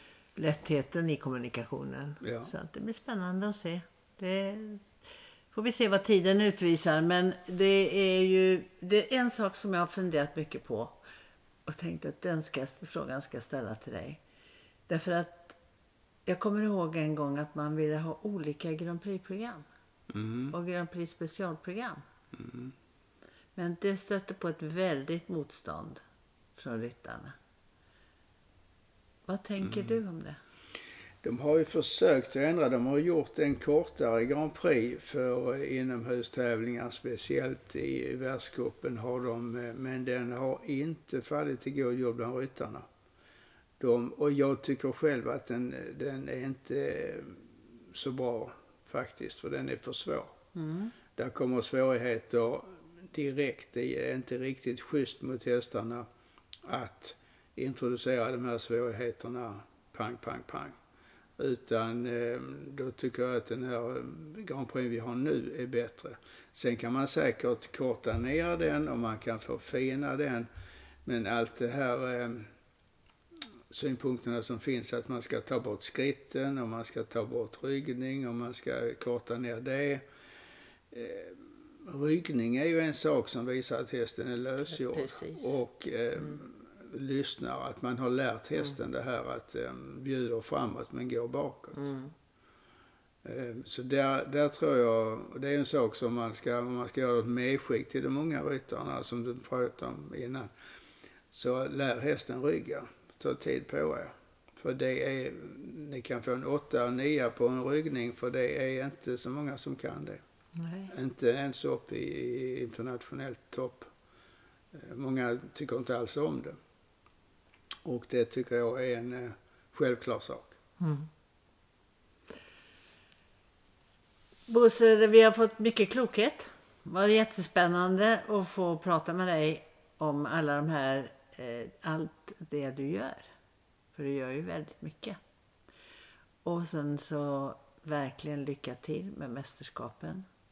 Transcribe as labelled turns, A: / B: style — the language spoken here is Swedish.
A: lättheten i kommunikationen. Ja. Så att det blir spännande att se. Det, Får vi se vad tiden utvisar. Men det är ju det är en sak som jag har funderat mycket på. Och tänkt att den ska, frågan ska ställa till dig. Därför att jag kommer ihåg en gång att man ville ha olika Grand Prix-program.
B: Mm.
A: och Grand Prix specialprogram. Men det stötte på ett väldigt motstånd från ryttarna. Vad tänker du om det?
B: De har ju försökt att ändra. De har gjort en kortare Grand Prix för inomhustävlingar, speciellt i världscupen har de, men den har inte fallit i god jord bland ryttarna. De, och jag tycker själv att den, den är inte så bra faktiskt, för den är för svår.
A: Mm.
B: Där kommer svårigheter direkt. Det är inte riktigt schysst mot hästarna att introducera de här svårigheterna pang, pang, pang. Utan eh, då tycker jag att den här eh, Grand Prix vi har nu är bättre. Sen kan man säkert korta ner den och man kan förfina den. Men allt det här eh, synpunkterna som finns att man ska ta bort skritten och man ska ta bort ryggning och man ska korta ner det. Eh, ryggning är ju en sak som visar att hästen är lösgjord.
A: Precis.
B: Och eh, lyssnar, att man har lärt hästen det här att eh, bjuder framåt men går bakåt.
A: Mm.
B: Eh, Så där, där tror jag, och det är en sak som man ska, om man ska göra ett medskick till de unga ryttarna som du pratade om innan. Så lär hästen rygga. Ta tid på er. För det är, ni kan få en åtta, nia på en ryggning för det är inte så många som kan det.
A: Nej.
B: Inte ens upp i, i internationellt topp. Eh, Många tycker inte alls om det. Och det tycker jag är en eh, självklar sak.
A: Mm. Bosse, vi har fått mycket klokhet. Det var jättespännande att få prata med dig om alla de här, eh, allt det du gör. För du gör ju väldigt mycket. Och sen så verkligen lycka till med mästerskapen.